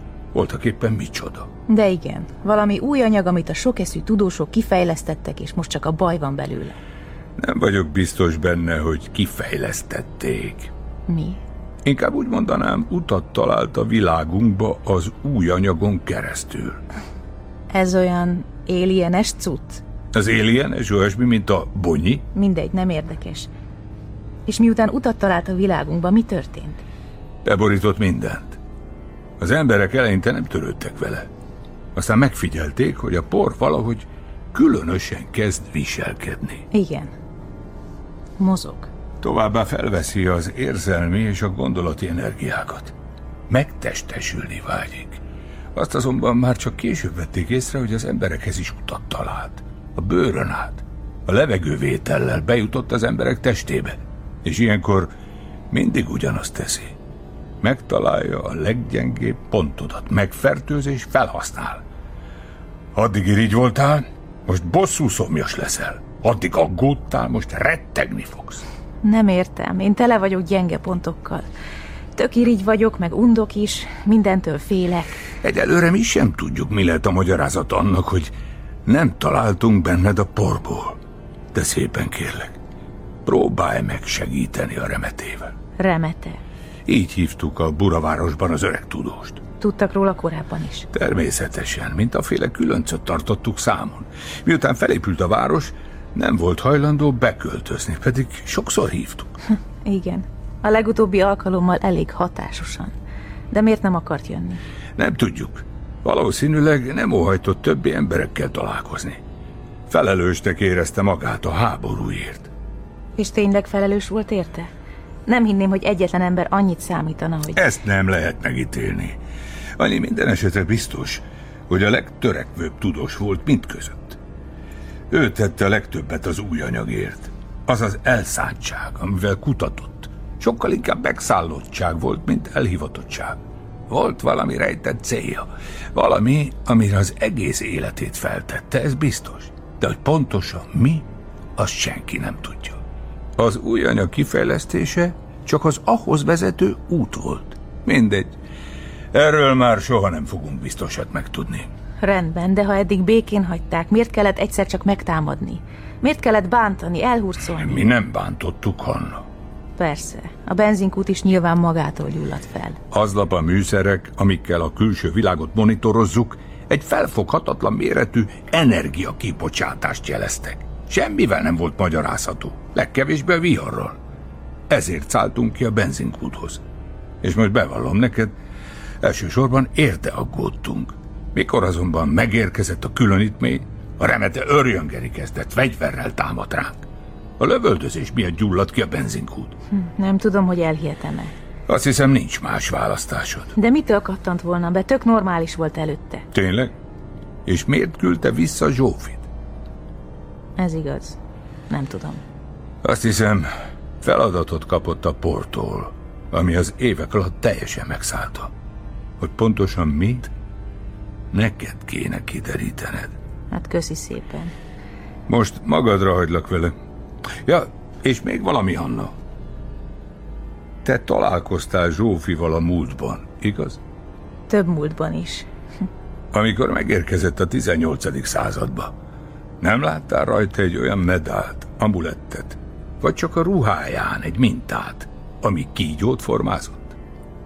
voltak éppen micsoda. De igen, valami új anyag, amit a sokeszű tudósok kifejlesztettek, és most csak a baj van belőle. Nem vagyok biztos benne, hogy kifejlesztették. Mi? Inkább úgy mondanám, utat talált a világunkba az új anyagon keresztül. Ez olyan alienes cucc? Az alien és olyasmi, mint a bonyi, Mindegy, nem érdekes. És miután utat talált a világunkba, mi történt? beborított mindent. Az emberek eleinte nem törődtek vele. Aztán megfigyelték, hogy a por valahogy különösen kezd viselkedni. Igen. Mozog. Továbbá felveszi az érzelmi és a gondolati energiákat. Megtestesülni vágyik. Azt azonban már csak később vették észre, hogy az emberekhez is utat talált. A bőrön át. A levegővétellel bejutott az emberek testébe. És ilyenkor mindig ugyanazt teszi. Megtalálja a leggyengébb pontodat, megfertőz és felhasznál. Addig irigy voltál, most bosszú szomjas leszel. Addig aggódtál, most rettegni fogsz. Nem értem, én tele vagyok gyenge pontokkal. Tök irigy vagyok, meg undok is, mindentől félek. Egyelőre mi sem tudjuk, mi lehet a magyarázat annak, hogy nem találtunk benned a porból. De szépen kérlek, próbálj meg segíteni a remetével. Remete. Így hívtuk a Buravárosban az öreg tudóst. Tudtak róla korábban is. Természetesen, mint a féle különcöt tartottuk számon. Miután felépült a város, nem volt hajlandó beköltözni, pedig sokszor hívtuk. Igen. A legutóbbi alkalommal elég hatásosan. De miért nem akart jönni? Nem tudjuk. Valószínűleg nem óhajtott többi emberekkel találkozni. Felelősnek érezte magát a háborúért. És tényleg felelős volt érte? Nem hinném, hogy egyetlen ember annyit számítana, hogy... Ezt nem lehet megítélni. Annyi minden esetre biztos, hogy a legtörekvőbb tudós volt mindközött. Ő tette a legtöbbet az új anyagért. Az az elszántság, amivel kutatott. Sokkal inkább megszállottság volt, mint elhivatottság. Volt valami rejtett célja. Valami, amire az egész életét feltette, ez biztos. De hogy pontosan mi, azt senki nem tudja. Az új anyag kifejlesztése csak az ahhoz vezető út volt. Mindegy. Erről már soha nem fogunk biztosat megtudni. Rendben, de ha eddig békén hagyták, miért kellett egyszer csak megtámadni? Miért kellett bántani, elhurcolni? Mi nem bántottuk Hanna. Persze, a benzinkút is nyilván magától gyulladt fel. Aznap a műszerek, amikkel a külső világot monitorozzuk, egy felfoghatatlan méretű energiakibocsátást jeleztek. Semmivel nem volt magyarázható, legkevésbé a viharral. Ezért szálltunk ki a benzinkúthoz. És most bevallom neked, elsősorban érte aggódtunk. Mikor azonban megérkezett a különítmény, a remete örjöngeni kezdett, fegyverrel támadt ránk. A lövöldözés miatt gyulladt ki a benzinkút. Hm, nem tudom, hogy elhietem-e. Azt hiszem, nincs más választásod. De mitől kattant volna be? Tök normális volt előtte. Tényleg? És miért küldte vissza Zsófit? Ez igaz. Nem tudom. Azt hiszem, feladatot kapott a portól, ami az évek alatt teljesen megszállta. Hogy pontosan mit? Neked kéne kiderítened. Hát köszi szépen. Most magadra hagylak vele. Ja, és még valami, Anna. Te találkoztál Zsófival a múltban, igaz? Több múltban is. Amikor megérkezett a 18. századba. Nem láttál rajta egy olyan medált, amulettet, vagy csak a ruháján egy mintát, ami kígyót formázott?